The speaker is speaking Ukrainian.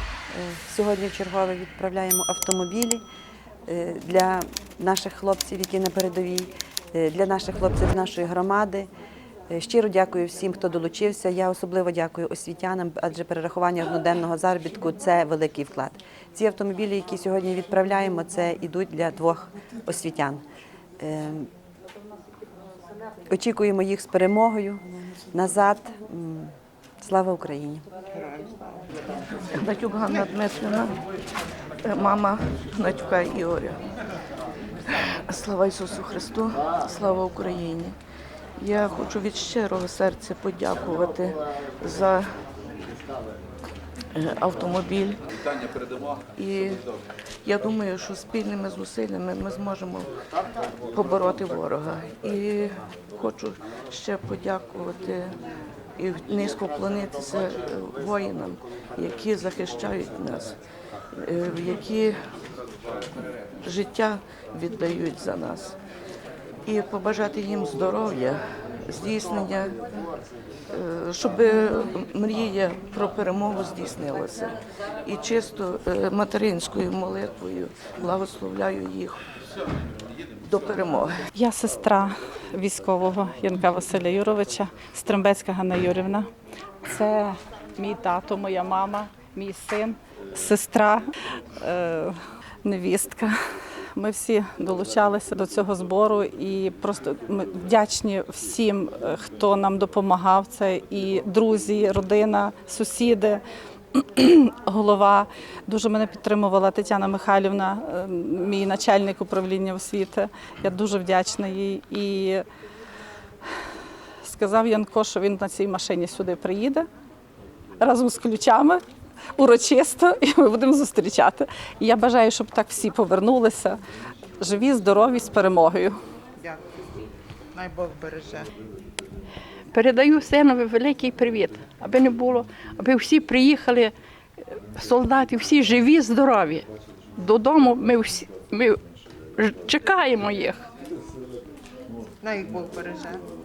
Сьогодні в чергове відправляємо автомобілі е, для наших хлопців, які на передовій, е, для наших хлопців з нашої громади. Щиро дякую всім, хто долучився. Я особливо дякую освітянам, адже перерахування одноденного заробітку це великий вклад. Ці автомобілі, які сьогодні відправляємо, це йдуть для двох освітян. Очікуємо їх з перемогою назад. Слава Україні! Гнатюк Ганна Дмитрівна, мама Гнатюка Ігоря. Слава Ісусу Христу, слава Україні. Я хочу від щирого серця подякувати за е, автомобіль. І я думаю, що спільними зусиллями ми зможемо побороти ворога. І хочу ще подякувати і низько вклонитися е, воїнам, які захищають нас, е, які життя віддають за нас. І побажати їм здоров'я, здійснення, е, щоб мрія про перемогу здійснилася. І чисто материнською молитвою благословляю їх до перемоги. Я сестра військового Янка Василя Юровича, Стрембецька Ганна Юрівна. Це мій тато, моя мама, мій син, сестра, е, невістка. Ми всі долучалися до цього збору і просто ми вдячні всім, е, хто нам допомагав. Це і друзі, родина, сусіди. Голова дуже мене підтримувала Тетяна Михайлівна, е, мій начальник управління освіти. Я дуже вдячна їй. І сказав Янко, що він на цій машині сюди приїде разом з ключами урочисто, і ми будемо зустрічати. І я бажаю, щоб так всі повернулися, живі, здорові, з перемогою. Дякую. Най Бог береже. Передаю синові великий привіт, аби не було, аби всі приїхали, солдати, всі живі, здорові. Додому ми всі ми чекаємо їх. Най Бог береже.